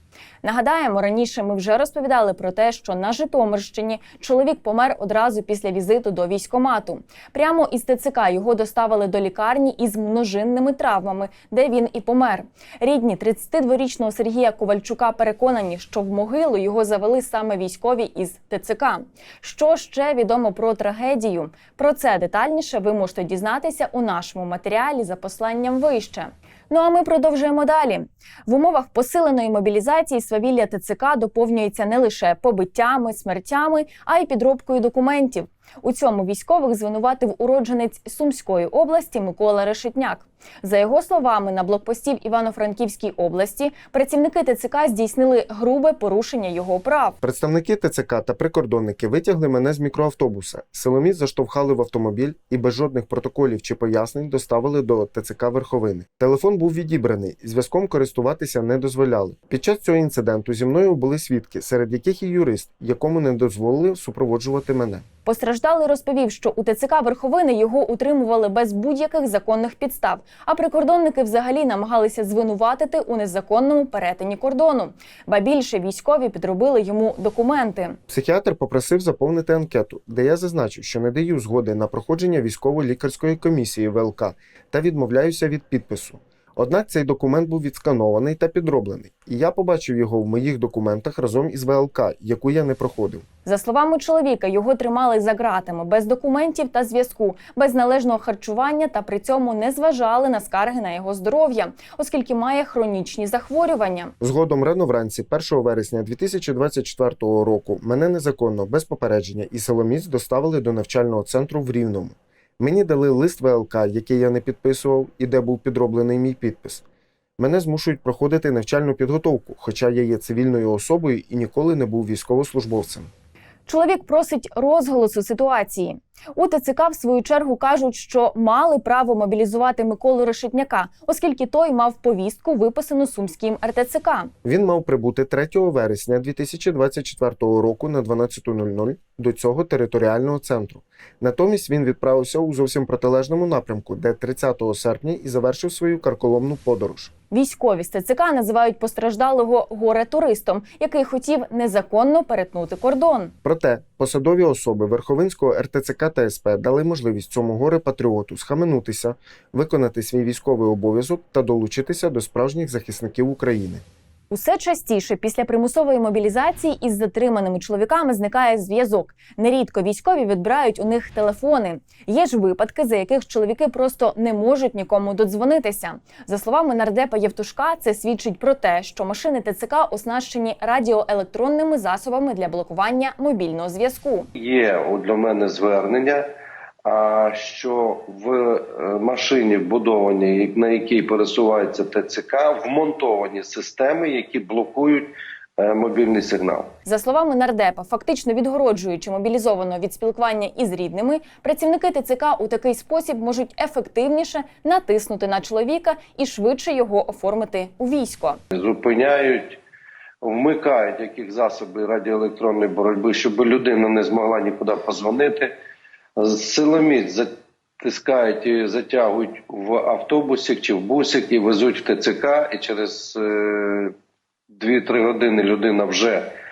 Нагадаємо, раніше ми вже розповідали про те, що на Житомирщині чоловік помер одразу після візиту до військомату. Прямо із ТЦК його доставили до лікарні із множинними травмами, де він і помер. Рідні 32-річного Сергія Ковальчука переконані, що в могилу його завели саме військові із ТЦК. Що ще відомо про трагедію? Про це детальніше ви можете дізнатися у нашому матеріалі за посланням вище. Ну а ми продовжуємо далі. В умовах посиленої мобілізації свавілля ТЦК доповнюється не лише побиттями, смертями, а й підробкою документів. У цьому військових звинуватив уродженець Сумської області Микола Решетняк. За його словами, на блокпості в Івано-Франківській області працівники ТЦК здійснили грубе порушення його прав. Представники ТЦК та прикордонники витягли мене з мікроавтобуса. Силоміт заштовхали в автомобіль і без жодних протоколів чи пояснень доставили до ТЦК Верховини. Телефон був відібраний, зв'язком користуватися не дозволяли. Під час цього інциденту зі мною були свідки, серед яких і юрист, якому не дозволили супроводжувати мене. Постраждалий розповів, що у ТЦК Верховини його утримували без будь-яких законних підстав, а прикордонники взагалі намагалися звинуватити у незаконному перетині кордону. Ба більше військові підробили йому документи. Психіатр попросив заповнити анкету, де я зазначив, що не даю згоди на проходження військово-лікарської комісії ВЛК та відмовляюся від підпису. Однак цей документ був відсканований та підроблений, і я побачив його в моїх документах разом із ВЛК, яку я не проходив. За словами чоловіка, його тримали за ґратами без документів та зв'язку, без належного харчування та при цьому не зважали на скарги на його здоров'я, оскільки має хронічні захворювання. Згодом рано вранці, 1 вересня 2024 року, мене незаконно, без попередження і силоміць доставили до навчального центру в Рівному. Мені дали лист ВЛК, який я не підписував, і де був підроблений мій підпис. Мене змушують проходити навчальну підготовку, хоча я є цивільною особою і ніколи не був військовослужбовцем. Чоловік просить розголосу ситуації. У ТЦК в свою чергу кажуть, що мали право мобілізувати Миколу Решетняка, оскільки той мав повістку, виписану сумським РТЦК. Він мав прибути 3 вересня 2024 року на 12.00 до цього територіального центру. Натомість він відправився у зовсім протилежному напрямку, де 30 серпня і завершив свою карколомну подорож. Військові з ТЦК називають постраждалого горе-туристом, який хотів незаконно перетнути кордон. Проте посадові особи Верховинського РТЦК та СП дали можливість цьому горе-патріоту схаменутися, виконати свій військовий обов'язок та долучитися до справжніх захисників України. Усе частіше після примусової мобілізації із затриманими чоловіками зникає зв'язок. Нерідко військові відбирають у них телефони. Є ж випадки, за яких чоловіки просто не можуть нікому додзвонитися. За словами нардепа Євтушка, це свідчить про те, що машини ТЦК оснащені радіоелектронними засобами для блокування мобільного зв'язку. Є для мене звернення, що в е, машині вбудованій, на якій пересувається ТЦК, вмонтовані системи, які блокують е, мобільний сигнал. За словами нардепа, фактично відгороджуючи мобілізованого від спілкування із рідними, працівники ТЦК у такий спосіб можуть ефективніше натиснути на чоловіка і швидше його оформити у військо. Зупиняють, вмикають яких засоби радіоелектронної боротьби, щоб людина не змогла нікуди позвонити. Силоміць затискають і затягують в автобусик чи в бусик і везуть в ТЦК, і через е, 2-3 години людина вже